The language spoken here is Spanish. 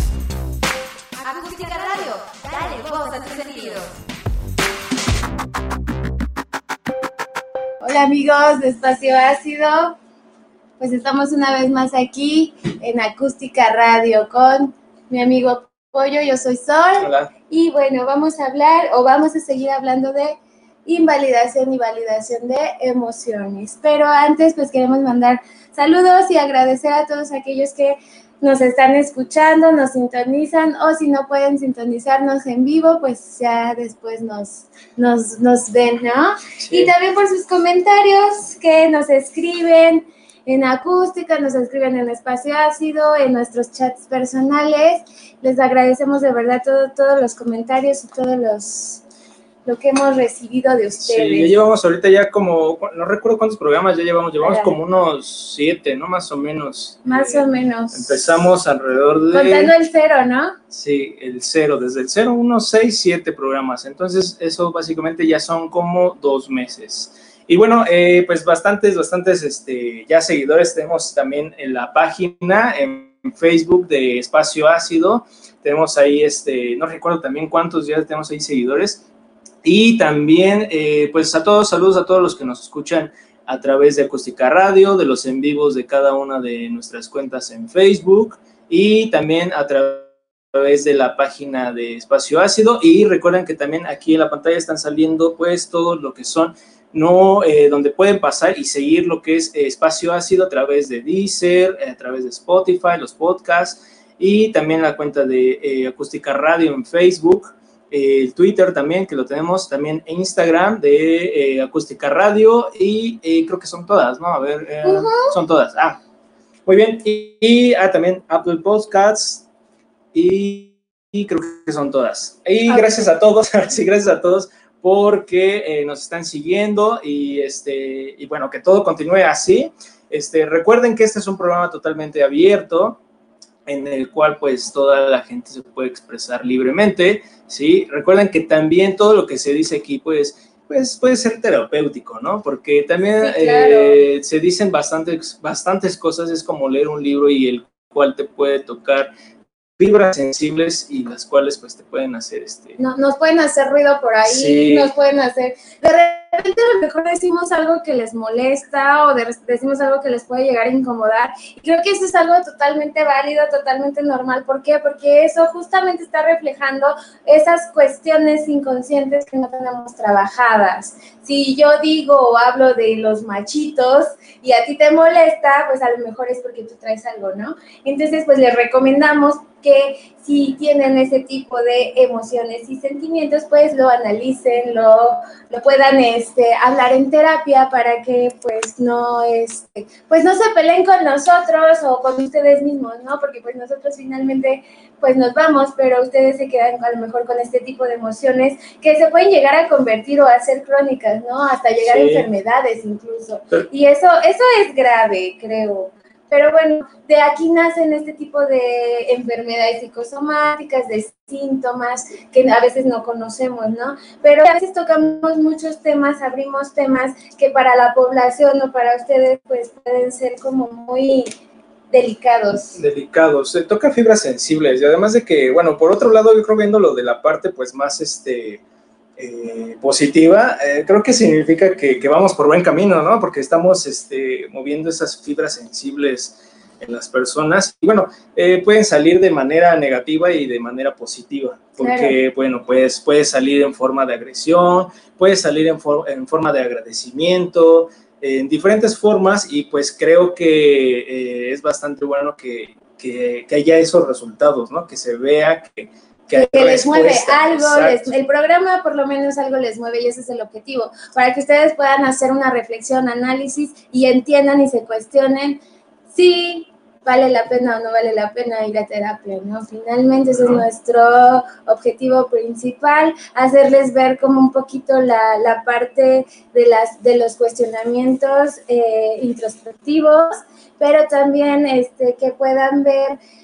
Acústica Radio, dale voz a tus sentidos. Hola amigos de Espacio Ácido, pues estamos una vez más aquí en Acústica Radio con mi amigo Pollo, yo soy Sol. Hola. Y bueno, vamos a hablar o vamos a seguir hablando de invalidación y validación de emociones. Pero antes, pues queremos mandar saludos y agradecer a todos aquellos que nos están escuchando, nos sintonizan o si no pueden sintonizarnos en vivo, pues ya después nos, nos, nos ven, ¿no? Sí. Y también por sus comentarios que nos escriben en acústica, nos escriben en espacio ácido, en nuestros chats personales. Les agradecemos de verdad todo, todos los comentarios y todos los lo que hemos recibido de Sí, ustedes. ya llevamos ahorita ya como, no recuerdo cuántos programas ya llevamos, llevamos como unos siete, ¿no? Más o menos. Más Eh, o menos. Empezamos alrededor de... Contando el cero, ¿no? Sí, el cero, desde el cero, unos seis, siete programas. Entonces, eso básicamente ya son como dos meses. Y bueno, eh, pues bastantes, bastantes este, ya seguidores tenemos también en la página, en Facebook de Espacio Ácido. Tenemos ahí, este, no recuerdo también cuántos ya tenemos ahí seguidores. Y también, eh, pues a todos, saludos a todos los que nos escuchan a través de Acústica Radio, de los en vivos de cada una de nuestras cuentas en Facebook y también a través de la página de Espacio Ácido. Y recuerden que también aquí en la pantalla están saliendo pues todo lo que son no eh, donde pueden pasar y seguir lo que es Espacio Ácido a través de Deezer, a través de Spotify, los podcasts y también la cuenta de eh, Acústica Radio en Facebook, el Twitter también que lo tenemos, también en Instagram de eh, Acústica Radio y eh, creo que son todas, ¿no? A ver, eh, son todas. Ah, muy bien. Y, y, ah, también Apple Podcasts y, y creo que son todas. Y gracias a todos, sí, gracias a todos porque nos están siguiendo y, este, y bueno, que todo continúe así. Este, recuerden que este es un programa totalmente abierto en el cual pues toda la gente se puede expresar libremente, ¿sí? Recuerden que también todo lo que se dice aquí pues, pues puede ser terapéutico, ¿no? Porque también Sí, claro. eh, se dicen bastantes, bastantes cosas, es como leer un libro y el cual te puede tocar fibras sensibles y las cuales pues te pueden hacer este... No- nos pueden hacer ruido por ahí, Sí. nos pueden hacer. De repente, a lo mejor decimos algo que les molesta o de- decimos algo que les puede llegar a incomodar. Y creo que eso es algo totalmente válido, totalmente normal. ¿Por qué? Porque eso justamente está reflejando esas cuestiones inconscientes que no tenemos trabajadas. Si yo digo o hablo de los machitos y a ti te molesta, pues a lo mejor es porque tú traes algo, ¿no? Entonces, pues les recomendamos que si tienen ese tipo de emociones y sentimientos, pues lo analicen, lo, lo puedan este, hablar en terapia para que pues no, este, pues no se peleen con nosotros o con ustedes mismos, ¿no? Porque pues nosotros finalmente pues nos vamos, pero ustedes se quedan a lo mejor con este tipo de emociones que se pueden llegar a convertir o a ser crónicas, ¿no? Hasta llegar a Sí. enfermedades incluso. Y eso, eso es grave, creo. Pero bueno, de aquí nacen este tipo de enfermedades psicosomáticas, de síntomas que a veces no conocemos, ¿no? Pero a veces tocamos muchos temas, abrimos temas que para la población o para ustedes pues pueden ser como muy delicados. delicados, se toca fibras sensibles y además de que, bueno, por otro lado, yo creo viendo lo de la parte pues más este eh, positiva, eh, creo que significa que, que vamos por buen camino, ¿no? Porque estamos este, moviendo esas fibras sensibles en las personas y bueno, eh, pueden salir de manera negativa y de manera positiva, porque bueno, pues puede salir en forma de agresión, puede salir en, for- en forma de agradecimiento, en diferentes formas y pues creo que eh, es bastante bueno que, que, que haya esos resultados, ¿no? Que se vea que, que, les mueve algo, les- el programa por lo menos algo les mueve y ese es el objetivo, para que ustedes puedan hacer una reflexión, análisis y entiendan y se cuestionen si vale la pena o no vale la pena ir a terapia, ¿no? Finalmente ese es nuestro objetivo principal, hacerles ver como un poquito la, la parte de, las, de los cuestionamientos eh, introspectivos, pero también este, que puedan ver